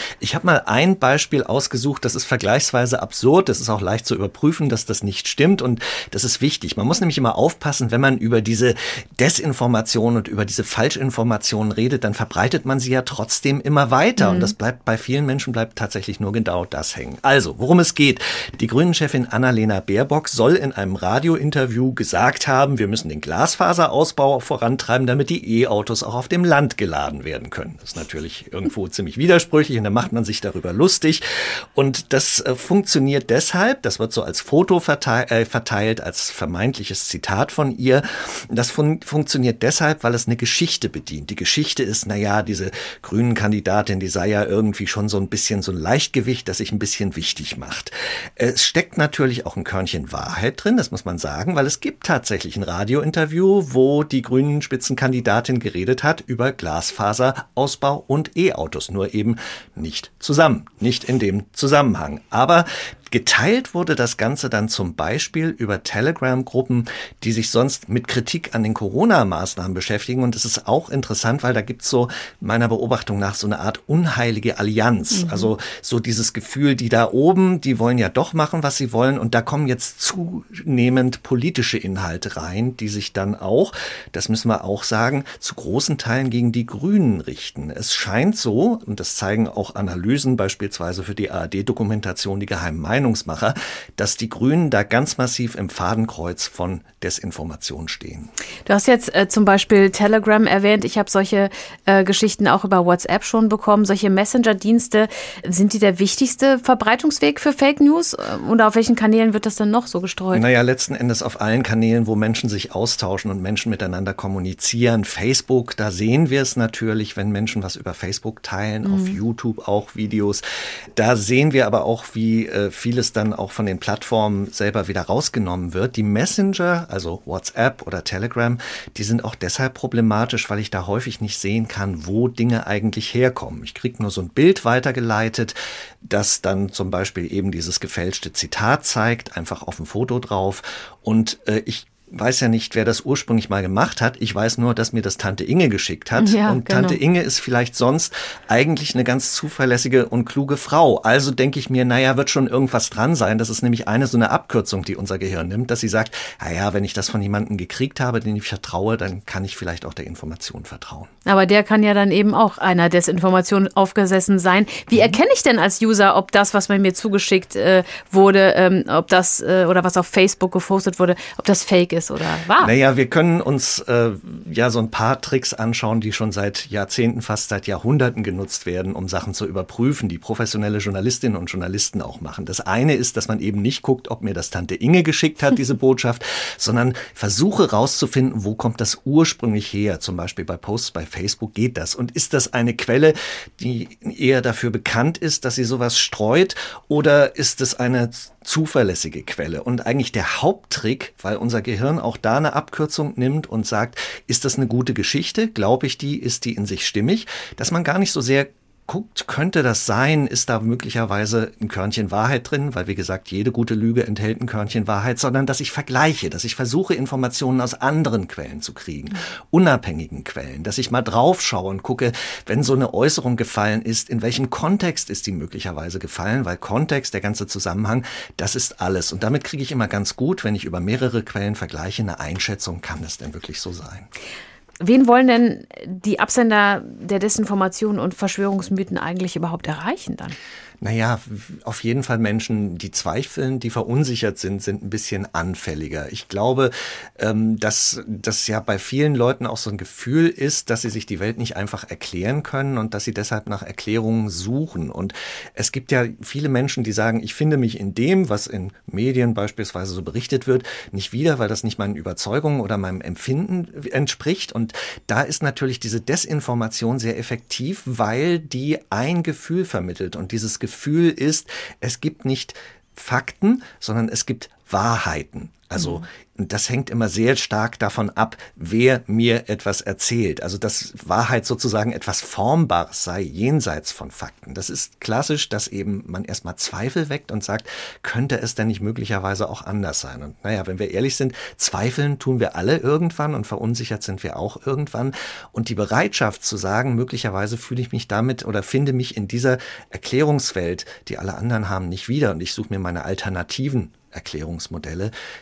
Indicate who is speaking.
Speaker 1: Ich habe mal ein Beispiel ausgesucht, das ist vergleichsweise absurd. Das ist auch leicht zu überprüfen, dass das nicht stimmt. Und das ist wichtig. Man muss nämlich immer aufpassen, wenn man über diese Desinformation und über diese Falschinformationen redet, dann verbreitet man sie ja trotzdem immer weiter. Mhm. Und das bleibt bei vielen Menschen bleibt tatsächlich nur genau das hängen. Also, worum es geht. Die Grünen-Chefin Annalena Baerbock soll in einem Radiointerview gesagt haben, wir müssen den Glasfaserausbau vorantreiben, damit die E-Autos auch auf dem Land geladen werden können. Das ist natürlich irgendwo ziemlich widersprüchlich und da macht man sich darüber lustig. Und das äh, funktioniert deshalb, das wird so als Foto verteilt, äh, verteilt als vermeintliches Zitat von ihr. Das fun funktioniert deshalb, weil es eine Geschichte bedient. Die Geschichte ist, naja, diese grünen Kandidatin, die sei ja irgendwie schon so ein bisschen so ein Leichtgewicht, das sich ein bisschen wichtig macht. Es steckt natürlich auch ein Körnchen Wahrheit drin, das muss man sagen, weil es gibt tatsächlich ein Radiointerview, wo die grünen Spitzenkandidatin geredet hat über Glasfaserausbau und E-Autos, nur eben nicht zusammen, nicht in dem Zusammenhang. Aber Geteilt wurde das Ganze dann zum Beispiel über Telegram-Gruppen, die sich sonst mit Kritik an den Corona-Maßnahmen beschäftigen. Und es ist auch interessant, weil da gibt's so meiner Beobachtung nach so eine Art unheilige Allianz. Mhm. Also so dieses Gefühl, die da oben, die wollen ja doch machen, was sie wollen. Und da kommen jetzt zunehmend politische Inhalte rein, die sich dann auch, das müssen wir auch sagen, zu großen Teilen gegen die Grünen richten. Es scheint so, und das zeigen auch Analysen beispielsweise für die ARD-Dokumentation, die geheimen Meinungen, Meinungsmacher, dass die Grünen da ganz massiv im Fadenkreuz von Desinformation stehen.
Speaker 2: Du hast jetzt äh, zum Beispiel Telegram erwähnt. Ich habe solche äh, Geschichten auch über WhatsApp schon bekommen. Solche Messenger-Dienste, sind die der wichtigste Verbreitungsweg für Fake News? Oder auf welchen Kanälen wird das dann noch so gestreut?
Speaker 1: Naja, letzten Endes auf allen Kanälen, wo Menschen sich austauschen und Menschen miteinander kommunizieren. Facebook, da sehen wir es natürlich, wenn Menschen was über Facebook teilen, mhm. auf YouTube auch Videos. Da sehen wir aber auch, wie äh, vieles dann auch von den Plattformen selber wieder rausgenommen wird. Die Messenger, also WhatsApp oder Telegram, die sind auch deshalb problematisch, weil ich da häufig nicht sehen kann, wo Dinge eigentlich herkommen. Ich kriege nur so ein Bild weitergeleitet, das dann zum Beispiel eben dieses gefälschte Zitat zeigt, einfach auf dem Foto drauf. Und äh, ich weiß ja nicht, wer das ursprünglich mal gemacht hat. Ich weiß nur, dass mir das Tante Inge geschickt hat. Ja, und genau. Tante Inge ist vielleicht sonst eigentlich eine ganz zuverlässige und kluge Frau. Also denke ich mir, naja, wird schon irgendwas dran sein. Das ist nämlich eine so eine Abkürzung, die unser Gehirn nimmt, dass sie sagt, naja, wenn ich das von jemandem gekriegt habe, den ich vertraue, dann kann ich vielleicht auch der Information vertrauen.
Speaker 2: Aber der kann ja dann eben auch einer Desinformation aufgesessen sein. Wie mhm. erkenne ich denn als User, ob das, was bei mir zugeschickt äh, wurde, ähm, ob das äh, oder was auf Facebook gepostet wurde, ob das fake ist? Ist oder wahr?
Speaker 1: Naja, wir können uns äh, ja so ein paar Tricks anschauen, die schon seit Jahrzehnten, fast seit Jahrhunderten genutzt werden, um Sachen zu überprüfen, die professionelle Journalistinnen und Journalisten auch machen. Das eine ist, dass man eben nicht guckt, ob mir das Tante Inge geschickt hat, diese Botschaft, sondern versuche rauszufinden, wo kommt das ursprünglich her. Zum Beispiel bei Posts bei Facebook geht das. Und ist das eine Quelle, die eher dafür bekannt ist, dass sie sowas streut, oder ist es eine zuverlässige Quelle. Und eigentlich der Haupttrick, weil unser Gehirn auch da eine Abkürzung nimmt und sagt, ist das eine gute Geschichte? Glaube ich die? Ist die in sich stimmig? Dass man gar nicht so sehr guckt, könnte das sein? Ist da möglicherweise ein Körnchen Wahrheit drin? Weil, wie gesagt, jede gute Lüge enthält ein Körnchen Wahrheit, sondern dass ich vergleiche, dass ich versuche, Informationen aus anderen Quellen zu kriegen, unabhängigen Quellen, dass ich mal drauf schaue und gucke, wenn so eine Äußerung gefallen ist, in welchem Kontext ist die möglicherweise gefallen? Weil Kontext, der ganze Zusammenhang, das ist alles. Und damit kriege ich immer ganz gut, wenn ich über mehrere Quellen vergleiche, eine Einschätzung, kann das denn wirklich so sein?
Speaker 2: Wen wollen denn die Absender der Desinformation und Verschwörungsmythen eigentlich überhaupt erreichen dann?
Speaker 1: Naja, auf jeden Fall Menschen, die zweifeln, die verunsichert sind, sind ein bisschen anfälliger. Ich glaube, ähm, dass das ja bei vielen Leuten auch so ein Gefühl ist, dass sie sich die Welt nicht einfach erklären können und dass sie deshalb nach Erklärungen suchen. Und es gibt ja viele Menschen, die sagen, ich finde mich in dem, was in Medien beispielsweise so berichtet wird, nicht wieder, weil das nicht meinen Überzeugungen oder meinem Empfinden entspricht. Und da ist natürlich diese Desinformation sehr effektiv, weil die ein Gefühl vermittelt und dieses Gefühl Gefühl ist, es gibt nicht Fakten, sondern es gibt Wahrheiten. Also mhm. das hängt immer sehr stark davon ab, wer mir etwas erzählt. Also dass Wahrheit sozusagen etwas Formbares sei, jenseits von Fakten. Das ist klassisch, dass eben man erstmal Zweifel weckt und sagt, könnte es denn nicht möglicherweise auch anders sein? Und naja, wenn wir ehrlich sind, zweifeln tun wir alle irgendwann und verunsichert sind wir auch irgendwann. Und die Bereitschaft zu sagen, möglicherweise fühle ich mich damit oder finde mich in dieser Erklärungswelt, die alle anderen haben, nicht wieder und ich suche mir meine Alternativen Erklärungsmodelle.